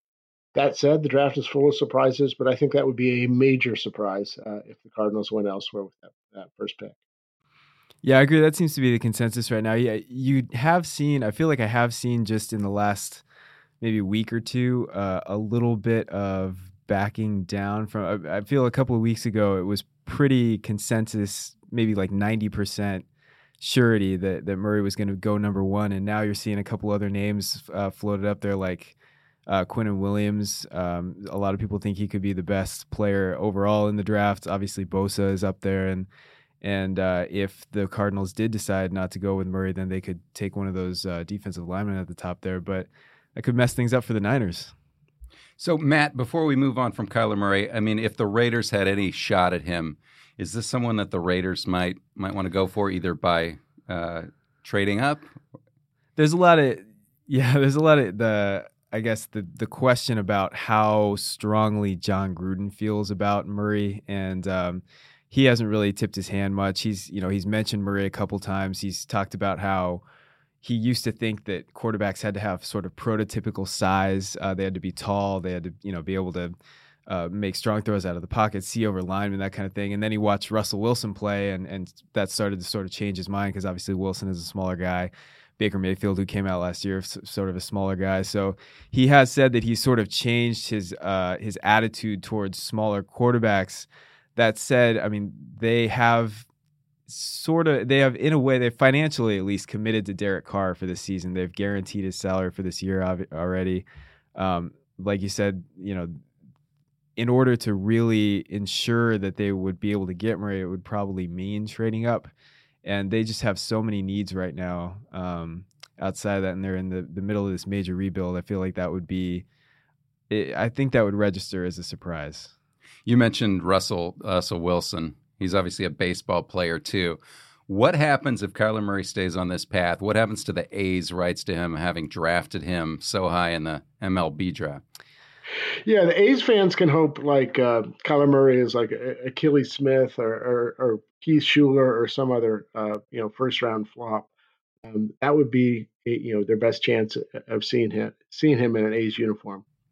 that said, the draft is full of surprises, but I think that would be a major surprise uh, if the Cardinals went elsewhere with that, that first pick. Yeah, I agree. That seems to be the consensus right now. Yeah, you have seen. I feel like I have seen just in the last maybe week or two uh, a little bit of backing down from. I, I feel a couple of weeks ago it was pretty consensus, maybe like ninety percent surety that that Murray was going to go number one, and now you're seeing a couple other names uh, floated up there like uh, Quinnen Williams. Um, a lot of people think he could be the best player overall in the draft. Obviously, Bosa is up there, and and uh, if the Cardinals did decide not to go with Murray, then they could take one of those uh, defensive linemen at the top there. But that could mess things up for the Niners. So, Matt, before we move on from Kyler Murray, I mean, if the Raiders had any shot at him, is this someone that the Raiders might might want to go for either by uh, trading up? There's a lot of yeah. There's a lot of the I guess the the question about how strongly Jon Gruden feels about Murray, and um, he hasn't really tipped his hand much. He's you know he's mentioned Murray a couple times. He's talked about how he used to think that quarterbacks had to have sort of prototypical size. Uh, they had to be tall. They had to you know be able to uh, make strong throws out of the pocket, see over linemen, that kind of thing. And then he watched Russell Wilson play, and and that started to sort of change his mind because obviously Wilson is a smaller guy. Baker Mayfield, who came out last year, sort of a smaller guy. So he has said that he sort of changed his uh, his attitude towards smaller quarterbacks. That said, I mean they have sort of they have in a way they financially at least committed to Derek Carr for this season. They've guaranteed his salary for this year already. Um, like you said, you know, in order to really ensure that they would be able to get Murray, it would probably mean trading up and they just have so many needs right now um, outside of that, and they're in the, the middle of this major rebuild. I feel like that would be, it, I think that would register as a surprise. You mentioned Russell Russell Wilson. He's obviously a baseball player too. What happens if Kyler Murray stays on this path? What happens to the A's rights to him having drafted him so high in the MLB draft? Yeah, the A's fans can hope like uh, Kyler Murray is like Achilles Smith or, or, or Keith Schuler or some other uh, you know first round flop. Um, that would be you know their best chance of seeing him seeing him in an A's uniform.